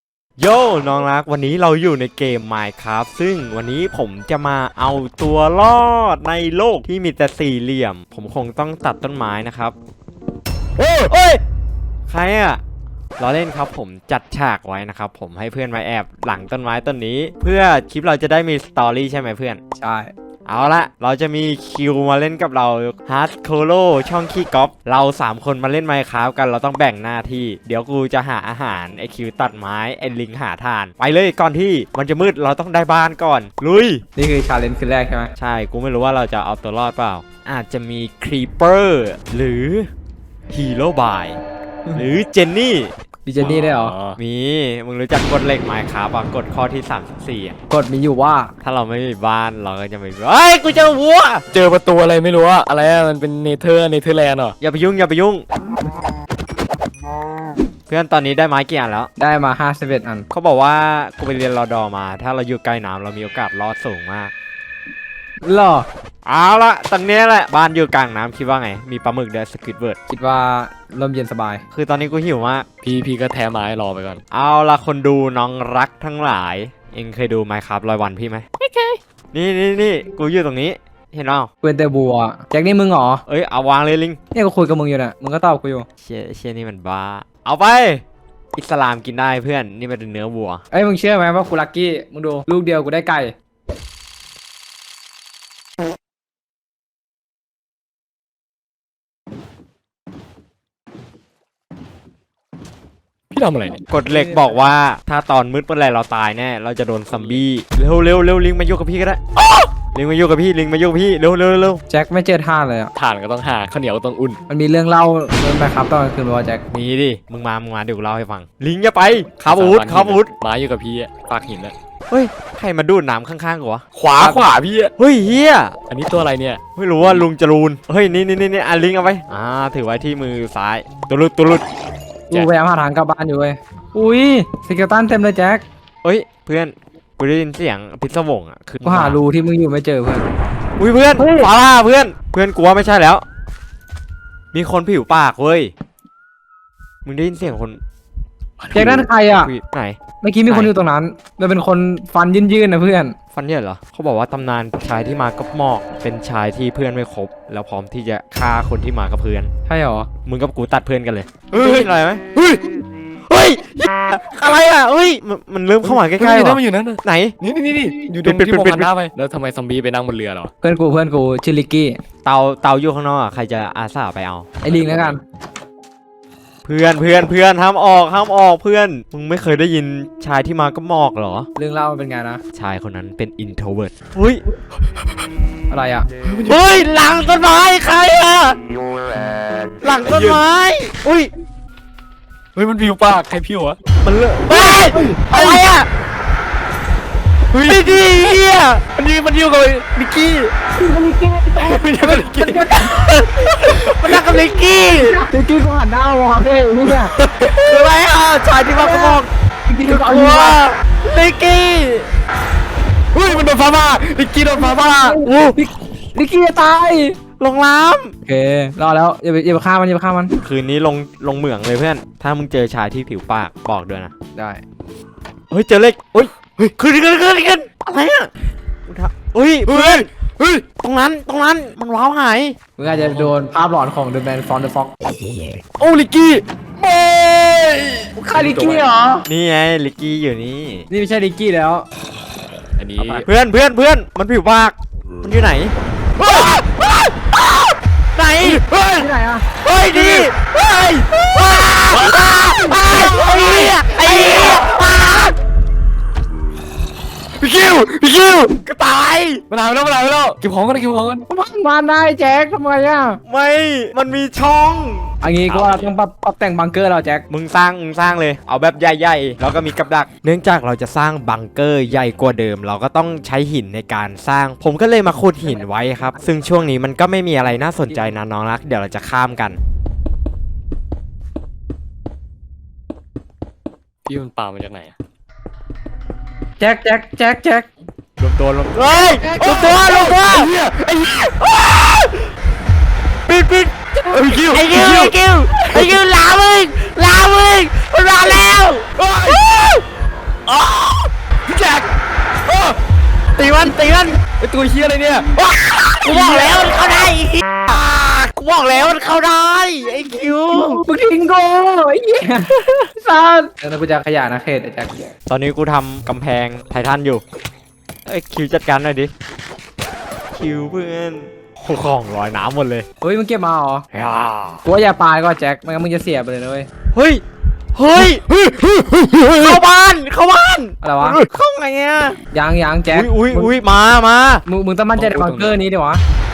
โย่น้องรักวันนี้เราอยู่ในเกม Minecraft ซึ่งวันนี้ผมจะมาเอาตัวรอดในโลกที่มีแต่สี่เหลี่ยม ผมคงต้องตัดต้นไม้นะครับโอ้ยโอ้ยใครอะเราเล่นครับผมจัดฉากไว้นะครับผมให้เพื่อนมาแอบหลังต้นไม้ต้นนี้ เพื่อคลิปเราจะได้มีสตอรี่ใช่ไหมเพื่อน ใช่ เอาละเราจะมีคิวมาเล่นกับเราฮาร์ดโคโลช่องขี้ก๊อฟเรา 3 คนมาเล่นไมค์คราฟกันเราต้องแบ่งหน้าที่ เดี๋ยวกูจะหาอาหารไอคิวตัดไม้ไอลิงหาทาน ไปเลยก่อนที่มันจะมืดเราต้องได้บ้านก่อน ลุย นี่คือชาเลนจ์คืนแรกใช่ไหมใช่กูไม่รู้ว่าเราจะเอาตัวรอดเปล่า อาจจะมีครีเปอร์หรือฮีโร่บายหรือเจนนี่ ดิเจนี่ได้เหรอมี มึงรู้จักกฎเหล็กไมค์คราฟอะกฎข้อที่ 34อะกดมีอยู่ว่า ถ้าเราไม่มีบ้านเราก็จะไม่เฮ้ย กูเจอวัว เจอประตูอะไรไม่รู้อะอะไรอะมันเป็นเนเธอร์เนเธอร์แลนด์เหรออย่าไปยุ่ง อย่าไปยุ่ง เพื่อนตอนนี้ได้ไม้กี่อันแล้ว ได้มา51อัน เขาบอกว่ากูไปเรียนรอดอมา ถ้าเราอยู่ใกล้น้ำเรามีโอกาสรอดสูงมาก หรอเอาละตรงนี้แหละบ้านอยู่กลางน้ำคิดว่าไง มีปลาหมึกด้วยสควิดเบิร์ดคิดว่าลมเย็นสบาย คือตอนนี้กูหิวมาก พี่พี่ก็แท้ไม้รอไปก่อน เอาละคนดูน้องรักทั้งหลาย เองเคยดูไหมครับรอยวันพี่ไหมไม่เคยนี่นี่นี่กูอยู่ตรงนี้เห็นเปล่าเวนเตอร์บัวแจ็คนี่มึงเหรอเอ้ยเอาวางเลยลิงเนี่ยกูคุยกับมึงอยู่น่ะมึงก็ตอบกูอยู่เชี่ยเชี่ยนี่มันบ้า เอาไปอิสลามกินได้เพื่อนนี่มันเป็นเนื้อวัวเอ้ยมึงเชื่อไหมว่ากูลักกี้มึงดูลูกเดียวกูได้ไก่ พี่ทำอะไรเนี่ยกฎเหล็กบอกว่าถ้าตอนมืดเมื่อไหรเราตายแน่เราจะโดนซัมบี้เร็วเร็วเร็วลิงมายุ่งกับพี่ก็ได้อ้อลิงมายุ่งกับพี่ลิงมายุ่งกับพี่เร็วเร็วเร็วแจ็คไม่เจอท่าเลยอะถ่านก็ต้องหาข้าวเหนียวก็ต้องอุ่น มันมีเรื่องเล่าเรื่องนะครับตอนกลางคืนบอกว่าแจ็คมีดิมึงมามึงมาเดี๋ยวกูเล่าให้ฟัง ลิงอย่าไปขับอาวุธขับอาวุธไม้อยู่กับพี่อะปากหินอะเฮ้ยใครมาดูดน้ำข้างๆกูวะขวาขวาพี่อะเฮ้ยเฮียอันนี้ตัวอะไรเนี่ยไม่รู้ว่าลุงจรูนเฮ้ยนี่นี่นี่นี่อะลิงเอาไปอ่าถือไว้ที่มือซ้ายตุลุดตุลุด กูพยายามหาทางกลับบ้านอยู่เว้ยอุ้ยสเกลตันเต็มเลยแจ็คเฮ้ยเพื่อนกูได้ยินเสียงพิศวงอะคือกูหารูที่มึงอยู่ไม่เจอเพื่อนอุ้ยเพื่อนเฮ้ยฟาร่าเพื่อนเพื่อนกูว่าไม่ใช่แล้ว มีคนผิวปากเว้ยมึงได้ยินเสียงคน แจ็คนั่นใครอะผิวไหน เมื่อกี้มีคนอยู่ตรงนั้นแล้วเป็นคนฟันยื่นๆนะเพื่อน ฟันเนี่ยเหรอ เขาบอกว่าตำนานชายที่มากับหมอก เป็นชายที่เพื่อนไม่ครบแล้วพร้อมที่จะฆ่าคนที่มากับเพื่อน ใช่เหรอ มึงกับกูตัดเพื่อนกันเลย เฮ้ยได้ยินอะไรไหมเฮ้ย เฮ้ยเหี้ยอะไรอะเฮ้ยมันมันเริ่มเข้ามาใกล้ๆๆเหรอมันอยู่นั่นน่ะไหน นี่นี่นี่อยู่ตรงปิดที่ปิดผมปิดหันหน้าไป แล้วทำไมซอมบี้ไปนั่งบนเรือเหรอ เพื่อนกูเพื่อนกูชื่อลิกกี้ เตาเตาอยู่ข้างนอกอะใครจะอาสาไปเอา ไอ้ลิงแล้วกันเพื่อนเพื่อนเพื่อนห้ามออกห้ามออกเพื่อน มึงไม่เคยได้ยินชายที่มากับหมอกเหรอ เรื่องเล่ามันเป็นไงนะ ชายคนนั้นเป็น introvert เฮ้ย อะไรอะ เฮ้ย หลังต้นไม้ใครอะหลังต้นไม้อุ้ย เฮ้ย มันผิวปาก ใครผิวอะมันเลอะเฮ้ยอะไรอะ เฮ้ยไม่ดีเฮียมันยืนมันยู่กับนิกกี้มันอยู่กับนิกกี้มันนั่งกับลิกกี้ลิกกี้กูหันหน้ามองเฮ้เนี่ยคือะไรอะชายที่มากับหมอกลิกกี้กูเอากอลัยู่วว่ะลิกกี้เฮ้ยมันโดนฟ้าผ่านิกกี้โดนฟ้าผ่าอู้ลิกกี้จะตายลงน้โอเครอแล้วอย่าไปอย่าไปฆ่ามันอย่าไปฆ่ามัน คืนนี้ลงลงเหมืองเลยเพื่อน ถ้ามึงเจอชายที่ผิวปากบอกด้วยนะ ได้ เฮ้ยเจอเล็กเฮ้ย เฮ้ยขึ้นขึ้นขึ้นขึ้นอะไรอะมึงทำเฮ้ยเพื่อนเฮ้ยตรงนั้นตรงนั้นมันว้าวหายมึงอาจจะโดนภาพหลอนของ The Man from the Fox โอ้ลิกกี้โอ้ยฆ่าลิกกี้เหรอ นี่ไงลิกกี้อยู่นี่นี่ไม่ใช่ลิกกี้แล้ว อันนี้เพื่อนเพื่อนเพื่อนมันผิวปากมันอยู่ไหนไหนเฮ้ยที่ไหนอะเฮ้ยดีเฮ้ยว้าวว้าวว้าวไอ้เหี้ยไอ้เหี้ยว้าว พี่คิวพี่คิวก็ตายมาหาไปแล้วมาหาไปแล้วเก็บของกันเก็บของกันมันมาได้แจ็คทำไมอะไม่ มันมีช่อง อันนี้ก็ว่าเราต้องปรับปรับแต่งบังเกอร์เราแจ็ค มึงสร้าง มึงสร้างเลย เอาแบบใหญ่ๆ แล้วก็มีกับดัก เนื่องจากเราจะสร้างบังเกอร์ใหญ่กว่าเดิม เราก็ต้องใช้หินในการสร้าง ผมก็เลยมาขุดหินไว้ครับ ซึ่งช่วงนี้มันก็ไม่มีอะไรน่าสนใจนะน้องรัก เดี๋ยวเราจะข้ามกัน พี่มันป่ามาจากไหนอะ แจ็คแจ็คแจ็คแจ็คลงตัวลงเฮ้ยลงตัวลงตัวไอ้เหี้ยไอ้เหี้ยปิดปิดเอ้ยพี่คิวไอ้คิวไอ้คิวไอ้คิวลามึงลามึงมันมาแล้วพี่แจ็คเออตีมันตีมันไอ้ตัวเหี้ยอะไรเนี่ยกูบอกแล้วมันเข้าได้ไอ้เหี้ยกู บอกแล้วมันเข้าได้ไอ้คิว มึงทิ้งกูไอ้เหี้ยสัสเดี๋ยวกูจะขยะนะเขตไอ้แจ็คตอนนี้กูทำกำแพงไททันอยู่ไอ้ยคิวจัดการหน่อยดิ คิวเพื่อนโอ้ของลอยน้ำหมดเลยเฮ้ยมึงเก็บมาเหรออ่ากูว่าอย่าปาก็แจ็คไม่งั้นมึงจะเสียไปเลยนะเว้ย เฮ้ย เฮ้ย เข้าบ้าน เข้าบ้านอะไรวะ เข้าไงอะยังยังแจ็ค อุ้ยอุ้ยมึงอุ้ยมามามึงมึงต้องมั่นใจในบังเกอร์นี้ดิวะ